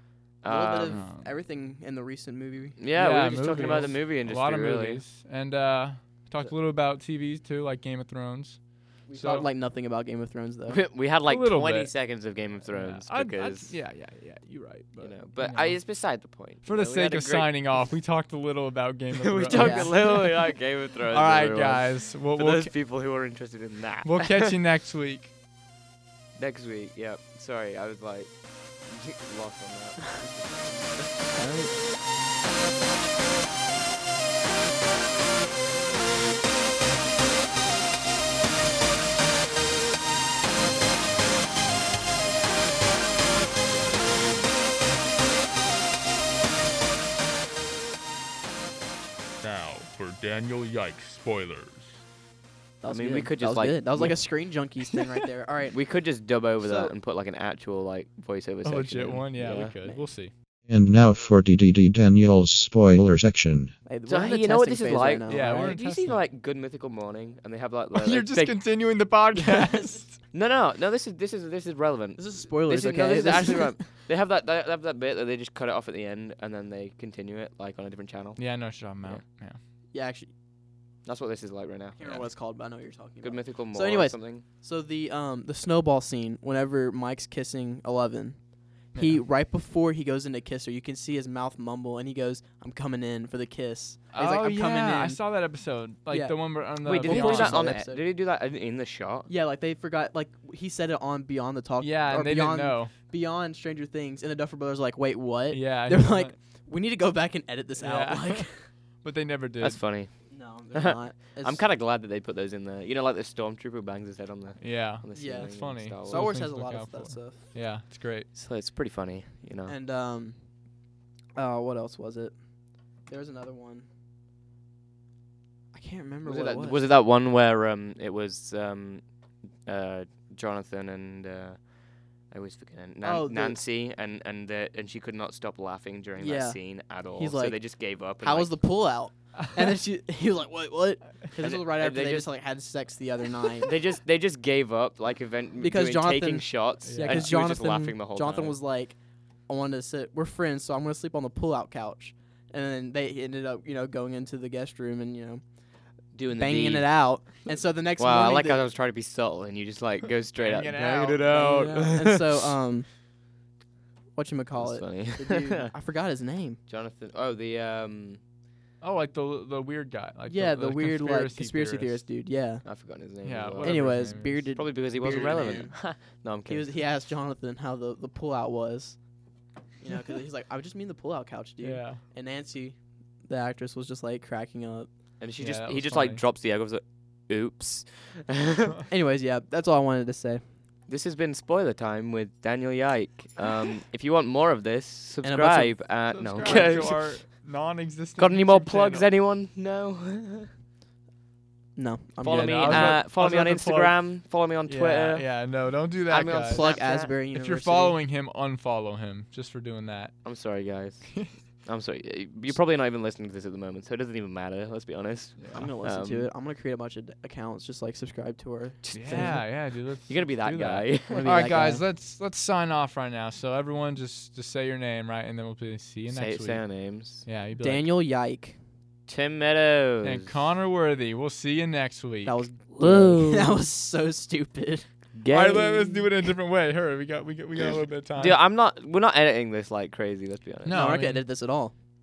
a little bit of Um, um, everything in the recent movie. yeah, Yeah, we were just talking about the movies. movie A industry, lot of really. movies. And uh, talked a little about TVs too, like Game of Thrones. We So- talked like nothing about Game of Thrones though. We- We had like little 20 bit. seconds of Game of Thrones yeah. I'd- I'd- because, yeah, yeah, yeah. You're right. But, you know, but I, it's beside the point. for you the know, we had sake a of great- signing off, we talked a little about Game we of Thrones. talked Yeah. a little bit about Game of Thrones. All right, everyone. guys. We'll, For we'll, those people who are interested in that, we'll catch you next week. next week. Yep. Sorry, I was like lost on that. Now for Daniel Yikes spoilers. That was mean, we good. could That just, was like, good. that was we- like a screen junkies thing right there. All right. We could just dub over that So- and put like an actual like voiceover. A section Oh, legit in. one? Yeah, we could. We'll see. And now for DDD Daniel's spoiler section. Hey, we're So in hey, the you know what testing this is phase like? right now, Yeah, all we're right? in Do you see testing. like Good Mythical Morning, and they have like. the- You're like, just they- continuing the podcast. no, no, no. This is this is this is relevant. This is spoilers. This is, okay. no, this is This actually relevant. They have that they have that bit that they just cut it off at the end and then they continue it like on a different channel. yeah, I know what you're talking about. Yeah. yeah, actually, That's what this is like right now. I can't remember what it's called, but I know what you're talking Good about. Mythical Morning. or anyways, something. So the um the snowball scene, whenever Mike's kissing Eleven, he Yeah. right before he goes in to kiss her, you can see his mouth mumble and he goes, "I'm coming in for the kiss." And he's oh, like, "I'm yeah. coming in." I saw that episode. Like Yeah. the one where on the Wait, did he Beyond do that Saw on? the The, episode. did he do that in, in the shot? yeah, like they forgot. Like he said it on Beyond the Talk. Yeah, or and they Beyond didn't know. Beyond Stranger Things, and the Duffer Brothers are like, "Wait, what?" Yeah, I They're know like, that. "We need to go back and edit this out." Yeah. Like, but they never did. That's funny. no, they're not. I'm kind of glad that they put those in there. You know, like the stormtrooper bangs his head on the yeah, on the Yeah. ceiling That's in funny. Star Star Those Wars. Wars has things a look lot of out that for. stuff. yeah, it's great. So it's pretty funny, you know. And um, uh, what else was it? There was another one. I can't remember was what it that it was. was it that one where um it was um uh Jonathan and uh I always forget her- Nan- Oh, the- Nancy and and the, and she could not stop laughing during Yeah. that scene at all. He's so like, they just gave up. And How like, was the pullout? And then she, he was like, "Wait, what?" And Because this it- was right and after they they, just, just- like had sex the other night. they just they just gave up like event Because doing, Jonathan- taking shots yeah, and because she was Jonathan, just laughing the whole Jonathan time. was like, "I wanted to sit. We're friends, so I'm gonna sleep on the pullout couch." And then they ended up, you know, going into the guest room and you know doing the banging deed. it out. And so the next Wow, I morning, like the- how I was trying to be subtle and you just like go straight up. Banging it banging out. it banging out. it out. and so um, what you call it? That's The funny. dude, I forgot his name. Jonathan. Oh, the um, oh, like the the weird guy. Like yeah, the, the, weird like conspiracy theorist theorist. dude. Yeah. I've forgotten his name. Yeah, as well. Whatever his Anyways, name is. bearded. Probably because he wasn't bearded relevant. no, I'm He kidding. was. He asked Jonathan how the the pullout was. You know, because he's like, I just mean the pullout couch, dude. Yeah. And Nancy, the actress, was just like cracking up. and she Yeah, just that he was just like funny. drops the egg. I was like, oops. Anyways, yeah, that's all I wanted to say. this has been spoiler time with Daniel Yike. Um, if you want more of this, And a bunch subscribe at no. Subscribe to our non-existent. Got any more YouTube plugs? channel. Anyone? No. No, I'm follow good. me. I was Uh, about- I follow was me on about to plug- Instagram. Follow me on Yeah, Twitter. Yeah, no, don't do that, I'm gonna guys. plug Plug Snapchat. Asbury University. if you're following him, unfollow him just for doing that. I'm sorry, guys. I'm sorry. Y- You're probably not even listening to this at the moment, so it doesn't even matter. Let's be honest. I'm Yeah, gonna listen to Um, it. I'm gonna create a bunch of d- accounts, just like subscribe to her. Just- yeah, dude. Let's, You're gonna be that let's do guy. I'm gonna All be right, that guys, guy. let's let's sign off right now. So everyone, just just say your name, right, and then we'll be see you say, next say week. our names. Yeah, you'd be like, Daniel Yike. Tim Meadows. and Connor Worthy. We'll see you next week. That was Whoa. that was so stupid. Gay. All right, let- let's do it in a different way. Hurry, we got we got we got a little bit of time. Dude, I'm not. We're not editing this like crazy. Let's be honest. No, No, we're I not gonna mean- edit this at all.